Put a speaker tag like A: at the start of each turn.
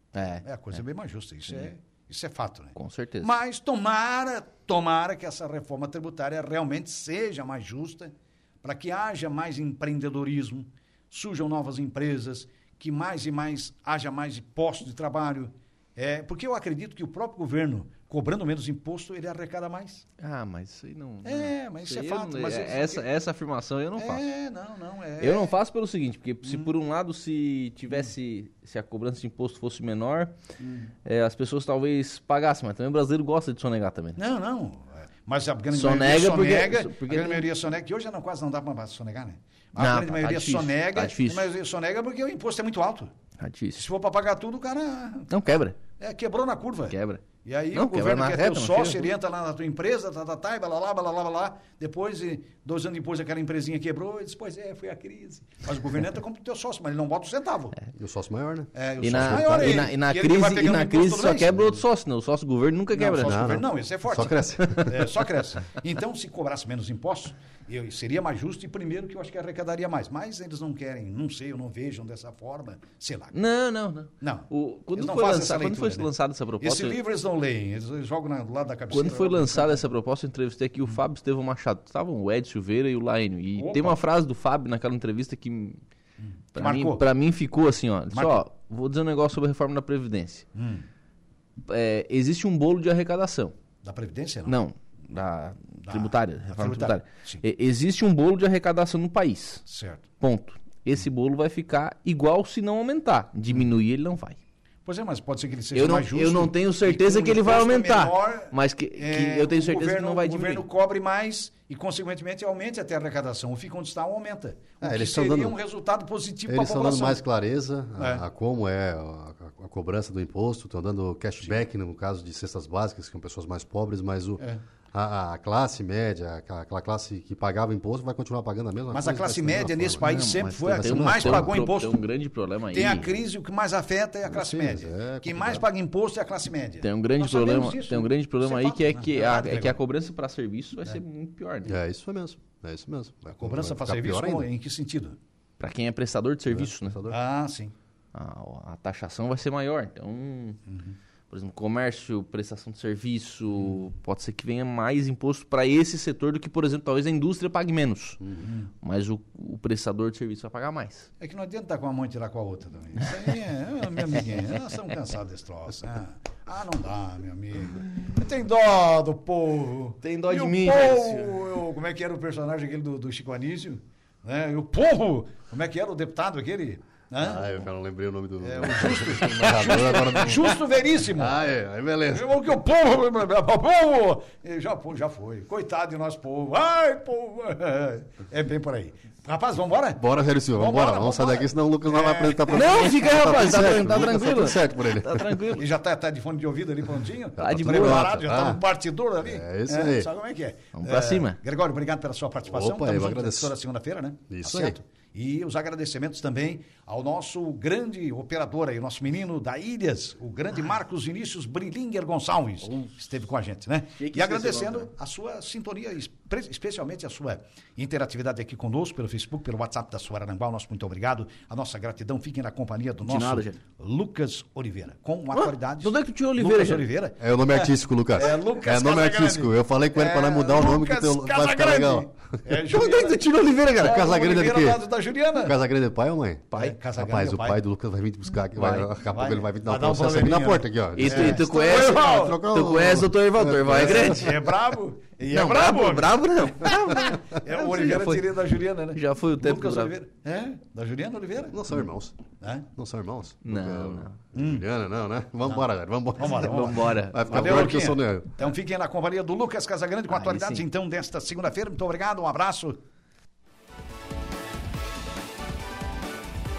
A: É,
B: É, a coisa é, bem mais justa, isso é, isso é fato, né?
A: com certeza.
B: Mas tomara, tomara que essa reforma tributária realmente seja mais justa, para que haja mais empreendedorismo, surjam novas empresas, que mais e mais haja mais postos de trabalho. É, porque eu acredito que o próprio governo, cobrando menos imposto, ele arrecada mais.
A: Ah, mas isso aí não.
B: É,
A: não-
B: mas isso é
A: aí eu
B: fato,
A: não-
B: mas
A: é-
B: eles-
A: essa, essa afirmação eu não faço.
B: É, não, não. É, Hum.
A: Eu não faço pelo seguinte, porque se por um lado se tivesse, se a cobrança de imposto fosse menor,
B: Hum.
A: eh, as pessoas talvez pagassem, mas também o brasileiro gosta de sonegar também. né?
B: Não, não. é, Mas a grande
A: Sonega
B: maioria
A: porque-
B: sonega,
A: porque-
B: a grande maioria sonega, que hoje já não, quase não dá para sonegar, né? A
A: Não,
B: grande
A: tá
B: maioria
A: difícil,
B: sonega,
A: tá difícil.
B: a maioria sonega porque o imposto é muito alto.
A: É
B: Se
A: difícil.
B: for para pagar tudo, o cara
A: Não quebra,
B: é, quebrou na curva.
A: quebra.
B: E aí
A: Não,
B: o governo
A: quebra na
B: quer ter o
A: reta, não
B: sócio,
A: quebra.
B: orienta lá na tua empresa, tá, tá, tá, e blá, blá, blá, blá, blá, blá. Depois, e dois anos depois, aquela empresinha quebrou, e diz, pois é, foi a crise. Mas o governo entra como teu sócio, mas ele não bota um centavo.
C: E o sócio maior, né?
B: É, o
A: E
B: sócio
A: na,
B: maior
A: e
B: aí,
A: na, e na
B: que ele que vai
A: crise, e
B: pegando
A: na
B: imposto
A: crise
B: todo
A: só
B: mês.
A: quebra outro sócio, né? O sócio do governo nunca
B: Não,
A: quebra.
B: sócio
A: né?
B: do
C: Não,
B: governo
C: não.
B: não, esse é forte.
C: Só cresce.
B: É, só cresce. Então, se cobrasse menos impostos, eu seria mais justo e primeiro que eu acho que arrecadaria mais. Mas eles não querem, não sei, eu não vejam dessa forma, sei lá.
A: Não, não, não.
B: Não.
A: O- quando,
B: Eles não
A: foi
B: fazem
A: lançado,
B: essa
A: quando foi
B: leitura, né?
A: lançada essa proposta?
B: Esse livro é eles não leem, eles eles jogam na- do lado da cabeceira.
A: Quando foi lançada essa proposta, eu entrevistei aqui o Fábio Estevão Machado. Estavam o Ed Silveira e o Laínio. E
B: Opa. Hum.
A: tem uma frase do Fábio naquela entrevista que. Pra mim,
B: Marcou.
A: pra mim ficou assim, ó. Ele disse, ó,
B: Marcou. Hum.
A: Vou dizer um negócio sobre a reforma da Previdência. É, existe um bolo de arrecadação.
B: Da Previdência, não?
A: Não, da,
B: Da-
A: tributária.
B: da
A: reforma
B: tributária,
A: tributária.
B: sim.
A: E- Existe um bolo de arrecadação no país.
B: Certo.
A: Ponto. Esse bolo vai ficar igual se não aumentar. Diminuir ele não vai.
B: Pois é, mas pode ser que ele seja
A: Eu não,
B: mais justo.
A: eu não tenho certeza
B: e com
A: que ele vai
B: imposto é
A: aumentar.
B: menor,
A: mas que, que
B: é,
A: eu tenho
B: o
A: certeza que
B: governo-
A: não vai
B: O
A: diminuir.
B: governo cobre mais e, consequentemente, aumente até a arrecadação. O fica onde está, aumenta. O
C: É,
B: que
C: eles estão
B: seria
C: dando-
B: um resultado positivo para a
C: Eles estão dando
B: população.
C: mais clareza a,
B: É.
C: a como é a, a- a cobrança do imposto, estão dando cashback no caso de cestas básicas, que são pessoas mais pobres, mas o,
B: É.
C: a, a classe média, aquela aquela classe que pagava imposto, vai continuar pagando a mesma
B: Mas
C: coisa.
B: a classe
C: vai ser da
B: média
C: mesma
B: nesse
C: forma.
B: país
C: Não,
B: sempre
C: mas
B: foi a
C: vai
B: que
C: ser
A: Tem um-
C: uma-
B: mais
A: tem um
B: pagou
A: pro-
B: imposto.
A: Tem um grande problema aí.
B: Tem a crise, o que mais afeta é a classe
C: Sim,
B: média.
C: é
B: Quem
C: complicado.
B: mais paga imposto é a classe média.
A: Tem um grande
B: Nós sabemos
A: problema,
B: disso.
A: tem um grande problema
B: Isso
A: aí que é
B: fato,
A: que
B: né?
A: a,
B: Verdade,
A: é que a
B: Gregório.
A: cobrança para serviço vai ser muito pior. Né?
C: É isso mesmo. É isso mesmo. Vai-
B: Cobrança
C: vai
B: para
C: ficar
B: serviço,
C: Tá pior ainda. Tá
B: como- em que sentido?
A: Para quem é prestador de serviço, né?
C: Pensador?
B: Ah, sim.
A: A, a taxação vai ser maior. Então, por exemplo, comércio, prestação de serviço, pode ser que venha mais imposto para esse setor do que, por exemplo, talvez a indústria pague menos.
B: Uhum.
A: Mas o, o prestador de serviço vai pagar mais.
B: É que não adianta estar com uma mão e tirar com a outra também. Isso aí é, é, meu amiguinho, nós estamos cansados desse troço. Ah, ah, não dá, meu amigo. Tem dó do povo.
A: Tem dó
B: E
A: de
B: o
A: mim, né,
B: povo, eu- Como é que era o personagem aquele do, do Chico Anísio? Né? E o povo, como é que era o deputado aquele? Hã?
C: Ah, eu não lembrei o nome do.
B: É, o justo,
C: do narrador, agora
A: é.
C: não-
B: justo veríssimo.
C: Ah, é. Aí beleza.
B: O que o povo, o povo, eh, já, foi- já foi. Coitado de nosso povo. Ai, povo. É bem por aí. Rapaz, vamos embora?
C: Bora, Jair Silva. Vambora.
B: Vambora,
C: Vamos sair
B: vambora. É.
C: daqui, senão o Lucas não vai apresentar pra
A: Não, fica aí,
C: tudo
A: rapaz, tá
C: certo,
A: tran- tá
C: Lucas,
A: tranquilo.
C: tudo certo por ele.
A: Tá tranquilo.
B: E já tá, tá de fone de ouvido ali prontinho?
A: Tá de boa.
B: preparado, já tá
C: Ah.
B: no partidor ali?
C: É isso aí.
B: Sabe como é que é?
A: Vamos pra
B: É,
A: cima.
B: Gregório, obrigado pela sua participação.
C: Opa, eu
B: Estamos
C: agradeço.
B: toda segunda-feira, né?
C: Isso
B: Tá
C: aí.
B: certo? E os agradecimentos também ao nosso grande operador aí, nosso menino da Ilhas, o
A: Ah.
B: grande Marcos Vinícius Brilinger Gonçalves, que esteve com a gente, né?
A: que
B: e
A: esqueceu
B: agradecendo
A: o nome,
B: a sua sintonia, espe- especialmente a sua interatividade aqui conosco, pelo Facebook, pelo WhatsApp da Suarananguá, o nosso muito obrigado, a nossa gratidão, fiquem na companhia do nosso
A: nada, gente.
B: Lucas Oliveira, com atualidades.
A: Onde é que tu tirou Oliveira,
B: Lucas
A: gente?
B: Oliveira.
C: É o nome artístico, Lucas.
B: É Lucas
C: nome
B: Casagrande.
C: artístico. Eu falei com ele pra
B: É
C: não mudar o nome que
B: Lucas
C: teu... vai ficar
B: Casagrande.
C: legal.
B: É
C: Onde é que tu
B: Juliana.
C: tirou Oliveira, cara?
B: É,
C: Casagrande é do
B: Oliveira
C: quê?
B: lá da Juliana.
C: Casagrande é pai ou mãe?
B: Pai, Casagrande
C: Rapaz,
B: é
C: o pai.
B: pai
C: do Lucas vai vir te buscar aqui. Vai,
B: Vai,
C: daqui a
B: vai.
C: pouco ele vai vir te dar
B: Vai
C: um
B: dar um
C: processo aqui na
B: probleminha.
C: porta. Aqui, ó.
A: E tu,
C: É.
A: e tu conhece,
B: Erval.
A: tu conhece o doutor Erval, o doutor Erval é grande.
B: É brabo. E é
A: Não,
B: brabo.
A: brabo,
B: homem.
A: brabo não.
B: É o
A: Já
B: Oliveira
A: foi.
B: tirei da Juliana, né?
A: Já foi o tempo
B: Lucas
A: do brabo.
B: Oliveira. É? Da Juliana Oliveira?
C: Não são irmãos.
B: Né?
C: Não são irmãos?
A: Não,
C: Nunca-
A: não.
C: Juliana, não, né? Vambora, galera. Vambora.
B: Hum. Vambora, vambora.
A: Vambora.
C: Vai ficar
B: Valeu,
C: pior que eu sou né?
B: Luquinha.
C: negro.
B: Então fiquem na companhia do Lucas Casagrande com
A: Aí
B: atualidades
A: sim.
B: então desta segunda-feira. Muito obrigado, um abraço.